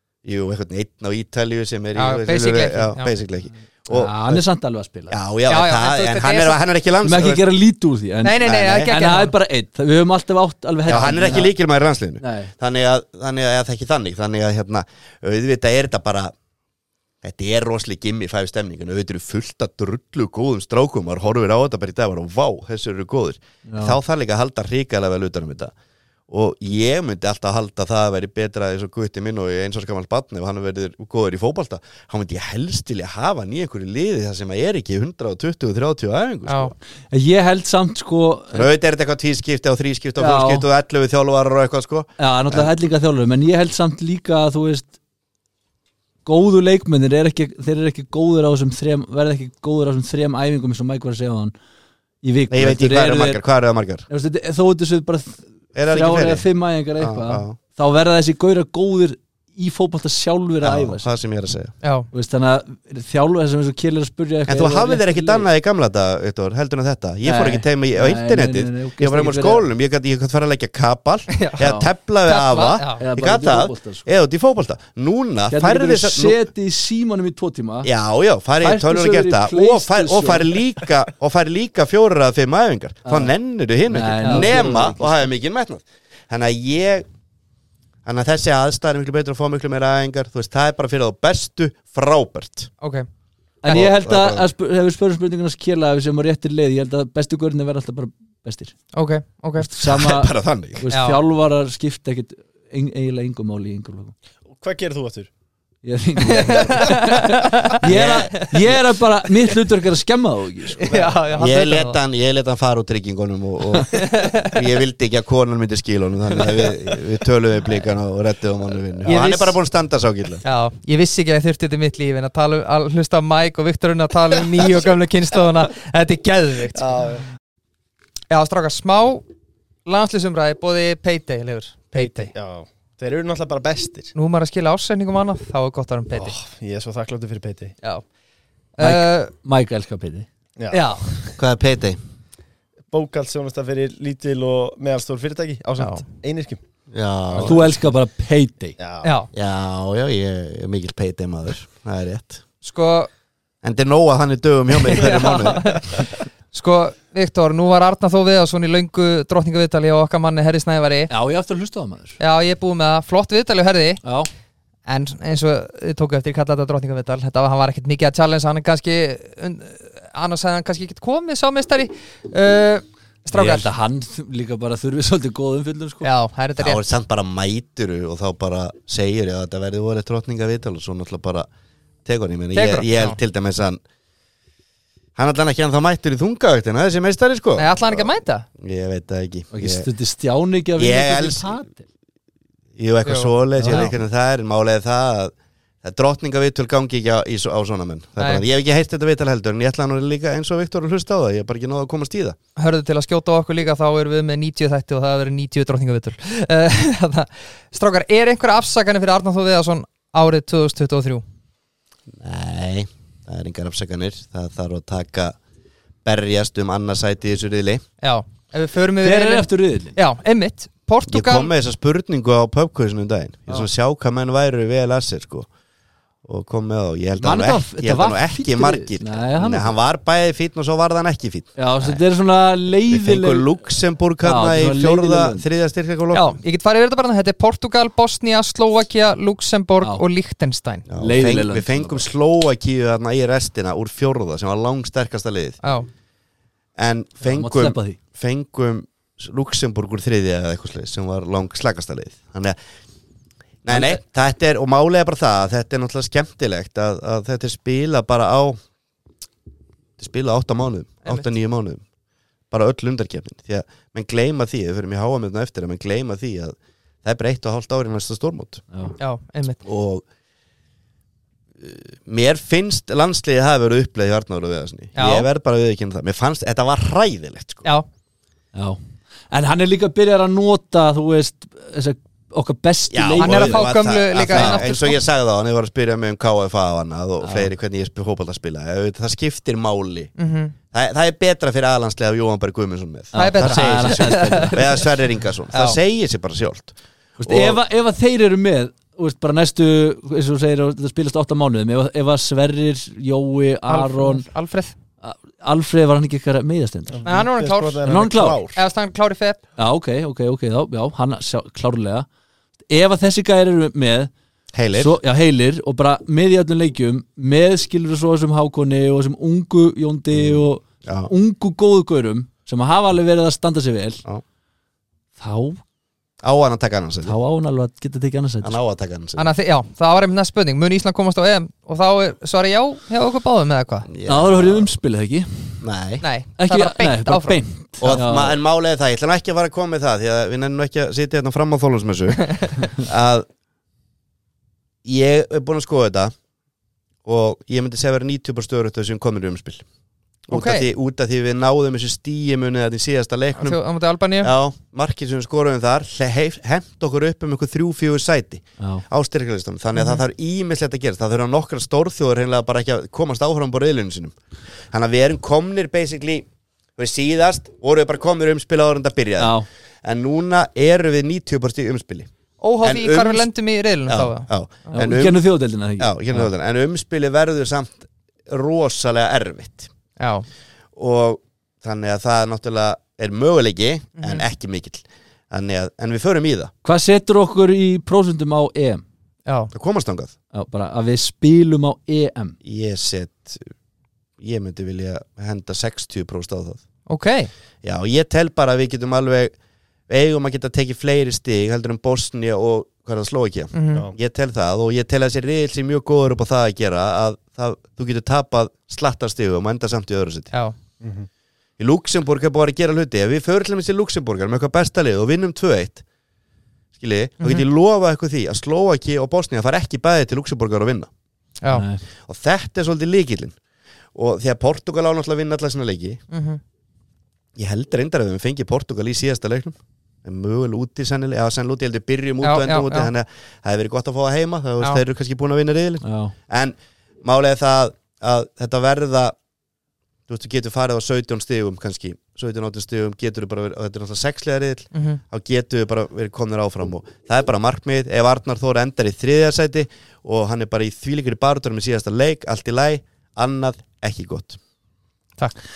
Jú, einhvern einn á Ítalíu sem er í Já, basic ekki, já, já. basic leiki Já, hann er samt alveg að spila Já, já, Já, já, það, en þú- en þetta hann er er, svo- hann er ekki við erum ekki að landsliðinu gera lít úr því en, Nei, nei, nei, Nei, það er nei. ekki en að það gera er bara einn við höfum alltaf átt alveg Já, hann er ekki líkilmaður í landsliðinu nei, þannig að, þannig að, eða það er ekki þannig þannig að, hérna, auðvitað er þetta bara þetta er rosalega gimmi fæfi stemning en auðvitað eru fullt að drullu góðum strákum maður horfir á þetta bara í dag og vá, þessu eru góðir Já. þá þarf líka að halda ríkalega vel utanum þetta og ég myndi alltaf halda það að veri betra eins og gutti minn og eins og skamal batni og hann verður góður í fótbalta hann myndi ég helst til að hafa hann í einhverju liði þar sem að er ekki 120-30 æfingu Já. sko. En ég held samt sko En auðvitað er þetta eitthvað tískipti og þrískipti og Já. fórskipti og 11 þjálfarar og eitthvað sko Já, náttúrulega hellinga þjálfur, en ég held samt líka að þú veist góðu leikmennir er ekki, þeir eru ekki góður á þessum þrem, verða ekki góður á þessum þrem æfingum eins og Mike var að segja á hann í viku Nei, ég veit ekki Þeir hvað eru eru það margar, hvað eru það margar? þeir- þú veist, þetta- Þó þetta séu bara Er það ekki þrjár fleiri? eða fimm æfingar eða Já, eitthvað já. þá verða þessi gauðra góðir í fótbolta sjálfur að Já, æfa sig. það sem ég er að segja Já, Þú veist, þannig að þjálfur sem eins og kýlir að spurja En þú hafið þér ekki dannað í gamla dag, Viktor, heldur en þetta Ég fór Nei. ekki teima í- á Nei, internetið nei, nei, nei, þú Ég var um gast á ekki verið- skólum, ég gæti ég gat fara að leggja kapal eða tepla við Tefla, afa já. Eða Ég bara gat út í það, fótbolta, sko. eða út í fótbolta Núna Færði færði þess þess að Seti í símanum í tvo tíma Já, já, farið í Færtu tölvun og sögur gert í það og fær- og PlayStation. farið líka, og fær líka fjórar að fimm æfingar þá nennir þú hinn Nei, ekki nei, nema þú gerir það ekki, og hafa mikið metnað Þannig að ég Þannig að þessi aðstæðan er miklu betur að fá miklu meira æfingar Þú veist, það er bara fyrir þá bestu frábært ok En ég held Það er að, bara- að spu- ef við spörum spurninguna skila ef við sem á réttir leið, ég held að bestu görðinni verða alltaf bara bestir Ok, ok Sama, Það er bara þannig þú veist, Já. þjálfarar skipta ekkit ein, eiginlega engum máli í engum lögum Hvað gerir þú aftur? Ég er, engum- ég er, að, ég er að bara, mitt hlutverk er að skemma þá ekki sko. Já, já, hann Ég um veit let það. hann, ég let hann fara úr tryggingunum og, og ég vildi ekki að konan myndi skila honum þannig að við, við töluðum við blikana og rettuðum hann vinnu Ég og hann viss- er bara búin að standa sá gilla Já, ég vissi ekki að ég þurfti þetta í mitt líf en að, tala, um- að hlusta á Mike og Viktorun að tala um nýju og gamlu kynstofuna þetta er geðvikt Já, já stráka, smá landslýsumræði bóði Payday, lefur Payday Já, þeir eru náttúrulega bara bestir Nú er maður að skila ásendingum annað, þá er gott að vera um Payday Ég er svo þakkláttur fyrir Peiti Já Mike. Uh, Mæk elka piti já, Hvað er payday? Bókaldsjónasta fyrir lítil og meðalstór fyrirtæki ásamt einirkjum Já, Þú elskar bara payday já, já, já, ég er mikill payday maður það er rétt sko, En þetta er nóg að hann er dögum hjá mig hverju mánu sko Viktor, nú var Arna þó við og svona í löngu drottningaviðtali og okkar manni Herri Snævari Já, ég aftur að hlusta á það maður Já, ég er búið með það, flott viðtali og Herri Já, en eins og þið tóku eftir kalla þetta drottningavital þetta var, hann var ekkert mikið að challenge hann er kannski, und, annars hefði hann kannski ekkert komið sá meistari uh, ég strákar held að hann líka bara þurfi svolítið góðum fyllum sko já, það er Þá þetta rétt er samt bara mæturu og þá bara segir ég að þetta verði voru trotninga viðtal og svo náttúrulega bara tegur hann, ég meina Tekur ég, hann, ég held já. til dæmis að hann hann allan ekki hann þá mættur í þungaöktina þessi meistari sko Nei, ætlaði hann ekki að mæta? Ég veit það ekki Og ekki ég, stundi stjáni ekki að vinna Ég fyrir elska- patel. Jú, eitthvað Jú. svoleiðis, ég Já. veit ekki hvernig það er en Málega það að að drottningavitul gangi ekki á, í, svo- á svona menn Það er Nei. bara, Ég hef ekki heilt þetta vital heldur en ég ætla hann að líka eins og Viktor að hlusta á það Ég er bara ekki náða að komast í það Hörðu til að skjóta á okkur líka þá erum við með 90 þætti og það verður 90 drottningavitul uh, þarna. Strákar, er einhverja afsakanir fyrir Arnar Þó Viðarsson árið 2023? Nei, það er engar afsakanir Það þarf að taka berjast um annarsæti í þessu riðli Já, ef við förum yfir Hver er riðilinn- eftir riðilin? Já, einmitt, Ég Portugal kom með þessa spurningu á pubquizinu um daginn Ég er svona að sjá hvað menn væru vel að sér sko og kom með þá, ég held að Man, nú þetta var- ekki, þetta ég held að var nú fínn ekki riðill. margir Nei, hann- Nei, hann var bæði fýtn og svo varð hann ekki fýtn Já, þetta er svona Við leiðileg fengum Luxemburg hann Já, í svona fjórða, leiðileg lönd. þriðja styrkleik Já, ég get farið yfir þetta bara Þetta er Portugal, Bosnia, Slovakia, Luxemburg Já. og Liechtenstein Já, Leiðileg feng, lönd. við fengum Slóakíu þarna í restina úr fjórða sem var langsterkasta liðið Já, en mátt fengum, sleppa því. fengum Luxemburg úr þriðja eða eitthvað slið sem var langslagasta liðið þannig að Nei, nei, þetta er, og málega bara það að þetta er náttúrulega skemmtilegt að, að þetta er spila bara á Þeir spila 8 mánuðum, Einmitt. 8-9 mánuðum bara öll undarkefnin, því að menn gleyma því, þau fyrir mig háa með þetta hérna eftir að menn gleyma því að það er bara eitt og hálft ári næsta stórmót Já. já, einmitt og uh, mér finnst landsliðið hafi verið uppleið í Arnáru Veðarsni, Já. ég verð bara að viðkynna það mér fannst, þetta var hræðilegt sko. já, Já. En hann er líka að byrja að nota þú veist, þessa okkar bestu Já, leikmenn hann er að og- fá gömlu það- líka það- inn aftur, eins sko. og ég sagði þá, hann hefur að spyrja mig um KFA og annað og fleiri hvernig ég spil hópað að spila það skiptir máli mhm það, það er betra fyrir aðlandslega af Jóhann Berg Guðmundsson með Það er betra. segir sig sjálft eða Sverrir Ingarsson, það Já. segir sig bara sjálft Þú veist, Og- ef, að- ef að þeir eru með þú veist, bara næstu, eins og þú segir það spilast átta mánuðum, ef, að- ef að Sverrir Jói, Aron, Alf- Alfreð Alfreð var hann ekki eitthvað meðastendar Nei, hann er orðinn klár. Er hann klár? eða stann klári feb Já, ok, ok, ok, þá, já, hann sjá, klárlega ef að þessi gæri eru með heilir, svo, já, heilir og bara með í öllum leikjum með skilur svo þessum hákonni og þessum ungu jóndi og já, ungu góðu gaurum sem hafa alveg verið að standa sig vel Já. þá, á hann að taka hann þá á hann alveg að geta tekið annars hann sætt á að taka hann Þannig að þið, já, það var einmitt næst spurning Mun Ísland komast á EM og þá er svarið já hefur okkur báðum eða hvað? Já, það voru umspilið ekki, nei Nei, það ekki er bara beint nei, bara áfram beint. Og Já. ma en málið er það, ég ætla nú ekki að fara að koma með það því að við nennum nú ekki að sitja hérna fram á þólansmessu að ég er búin að skoða þetta og ég myndi segja að vera 90% stöður þetta sem komin í umspil út, Ok. af því, út af því við náðum þessu stíimunni þetta í síðasta leiknum Þjó, á mútið Albaníu Já, markið sem við skoruðum þar hend okkur upp um eitthvað þrjú-fjögur sæti Já. á styrkjalistum, þannig að það þarf ímislegt að gerast það þurfa nokkra stórþjóður reynilega bara ekki að komast áfram bara eðlunum sínum þannig að við erum komnir basically við síðast vorum við bara komnir umspil áður en það byrjaði Já. en núna eru við 90% í umspili Óháð En því hvar við umst- lendum í reilunum já, þá já. Já, En, í um, gennum þjóðdeldina já, ekki hérna þáttan. en umspili verður samt rosalega erfitt Já, og þannig að það náttúrulega er möguleiki en ekki mikill Þannig að, en við förum í það, Hvað setur okkur í prósundum á EM? já, það komast þangað Já, bara að við spilum á EM ég set ég myndi vilja henda 60% á það ok já, ég tel bara að við getum alveg við eigum að geta tekið fleiri stig heldur um Bosnia og hvað er það sló ekki mhm. ég tel það og ég tel að þessi riðil sem mjög góður upp á það að gera að það, þú getur tapað slatta stigum og enda samt í öðru seti Já, í Luxemburg er bara að gera hluti ef við förum til dæmis í Luxemburgar með eitthvað besta lið og vinnum 2-1 skilji, þá get ég lofað eitthvað því að Slovaki og Bosnia fara ekki bæði til Luxemburgar að vinna já, Nei. og þetta er svolítið líkillin og þegar Portugal ánáttúrulega vinna allar sína leiki mhm. ég held reyndar að við höfum fengið Portugal í síðasta leiknum en möguleg úti sennilega, eða sennilega úti, ég held við byrjum út Já, og endum já, úti já. þannig að það hefur verið gott að fá það heima þá þú veist, Já. þeir eru kannski búin að vinna reyðilin Já, en málega það að, að þetta verða þú veist, þú getur farið á 17 stigum kannski 17-18 stigum getur bara verið, og þetta er náttúrulega sexlega reyðil Mhm. þá getur við bara verið komnir áfram og það er bara markmið, ef Arnar Þór endar í þriðja sæti og hann er bara í þvílíkri barutur með síðasta leik, allt í læ annað ekki gott takk